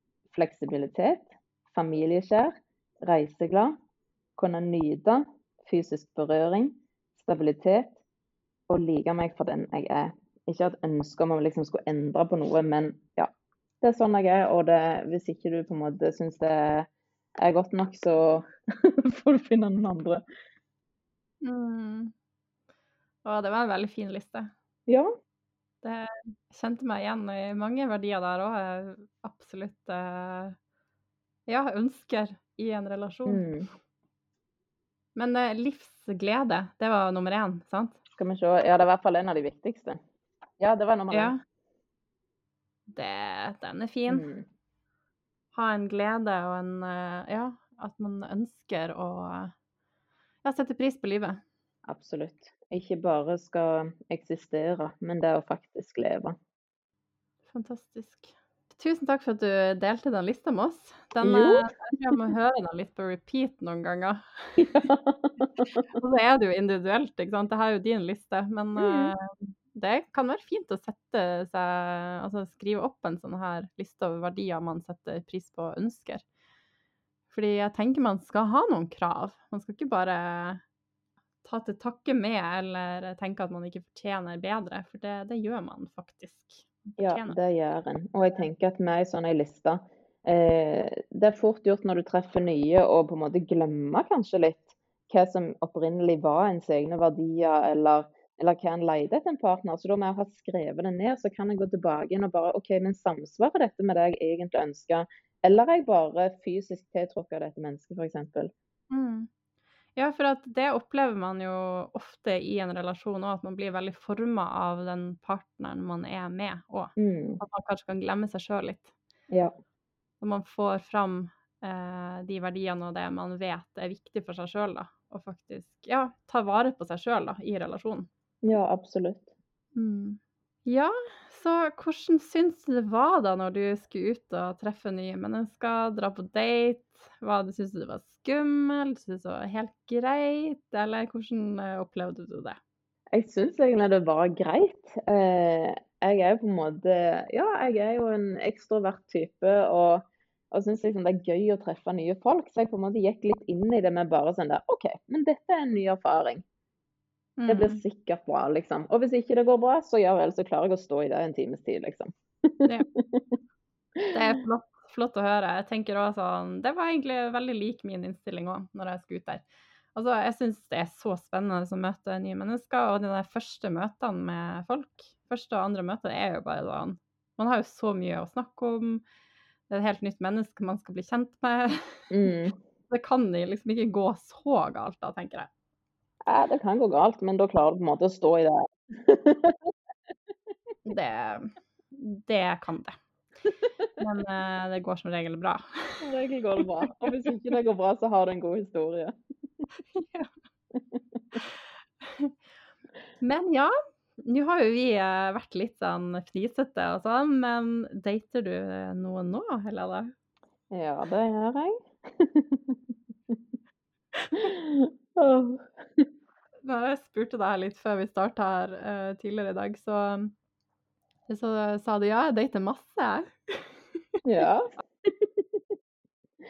fleksibilitet, familiekjær, reiseglad, kunne nyte, fysisk berøring, stabilitet og like meg for den jeg er. Ikke et ønske om å liksom skulle endre på noe, men ja. Det er sånn jeg er, og det, hvis ikke du på en måte syns det er godt nok, så får du finne noen andre. Mm. Å, det var en veldig fin liste. Ja, det kjente meg igjen i mange verdier der òg. Absolutt eh, ja, ønsker i en relasjon. Mm. Men eh, livsglede, det var nummer én, sant? Skal vi se. Ja, det er i hvert fall en av de viktigste. Ja, det var nummer én. Det, den er fin. Mm. Ha en glede og en eh, Ja, at man ønsker å ja, sette pris på livet. Absolutt ikke bare skal eksistere, men det å faktisk leve. Fantastisk. Tusen takk for at du delte den lista med oss. Den, eh, jeg må høre den litt på repeat noen ganger. Ja. og så er det jo individuelt, ikke sant. Det er jo din liste. Men mm. det kan være fint å sette seg Altså skrive opp en sånn her liste over verdier man setter pris på og ønsker. Fordi jeg tenker man skal ha noen krav. Man skal ikke bare ta til takke med eller tenke at man ikke fortjener bedre, for det, det gjør man faktisk. Ja, det gjør en. Og jeg tenker at med ei sånn liste eh, Det er fort gjort når du treffer nye og på en måte glemmer kanskje litt hva som opprinnelig var ens egne verdier, eller, eller hva en leide etter en partner. Så da med å ha skrevet det ned, så kan jeg gå tilbake inn og bare OK, men samsvarer dette med det jeg egentlig ønsker? Eller er jeg bare fysisk tiltrukket av dette mennesket, f.eks.? Mm. Ja, for at det opplever man jo ofte i en relasjon òg, at man blir veldig forma av den partneren man er med òg. Mm. At man kanskje kan glemme seg sjøl litt. Ja. Når man får fram eh, de verdiene og det man vet er viktig for seg sjøl, da. Og faktisk ja, ta vare på seg sjøl i relasjonen. Ja, absolutt. Mm. Ja, så hvordan syns du det var da når du skulle ut og treffe nye mennesker, dra på date? Hva du Syns du det var skummelt? Syns du det var helt greit? Eller hvordan eh, opplevde du det? Jeg syns egentlig det var greit. Eh, jeg er jo på en måte Ja, jeg er jo en ekstrovert type. og og syns liksom det er gøy å treffe nye folk. Så jeg på en måte gikk litt inn i det med bare sånn der OK, men dette er en ny erfaring. Det blir mm. sikkert bra, liksom. Og hvis ikke det går bra, så gjør jeg, så klarer jeg å stå i det en times tid, liksom. ja. Det er flott, flott, å høre. Jeg tenker også sånn, Det var egentlig veldig lik min innstilling òg, når jeg skulle ut der. Altså, Jeg syns det er så spennende å møte nye mennesker, og de der første møtene med folk, første og andre møter, er jo bare sånn Man har jo så mye å snakke om. Det er et helt nytt menneske man skal bli kjent med. Mm. Det kan liksom ikke gå så galt da, tenker jeg. Ja, det kan gå galt, men da klarer du på en måte å stå i det. det, det kan det. Men uh, det går som regel bra. Som regel går det bra. Og hvis ikke det går bra, så har du en god historie. ja. Men ja, nå har jo vi uh, vært litt sånn fnisete og sånn, men dater du noen nå, Helene? Ja, det gjør jeg. oh. Når jeg spurte deg litt før vi starta her uh, tidligere i dag, så, så sa du ja, jeg dater masse. ja.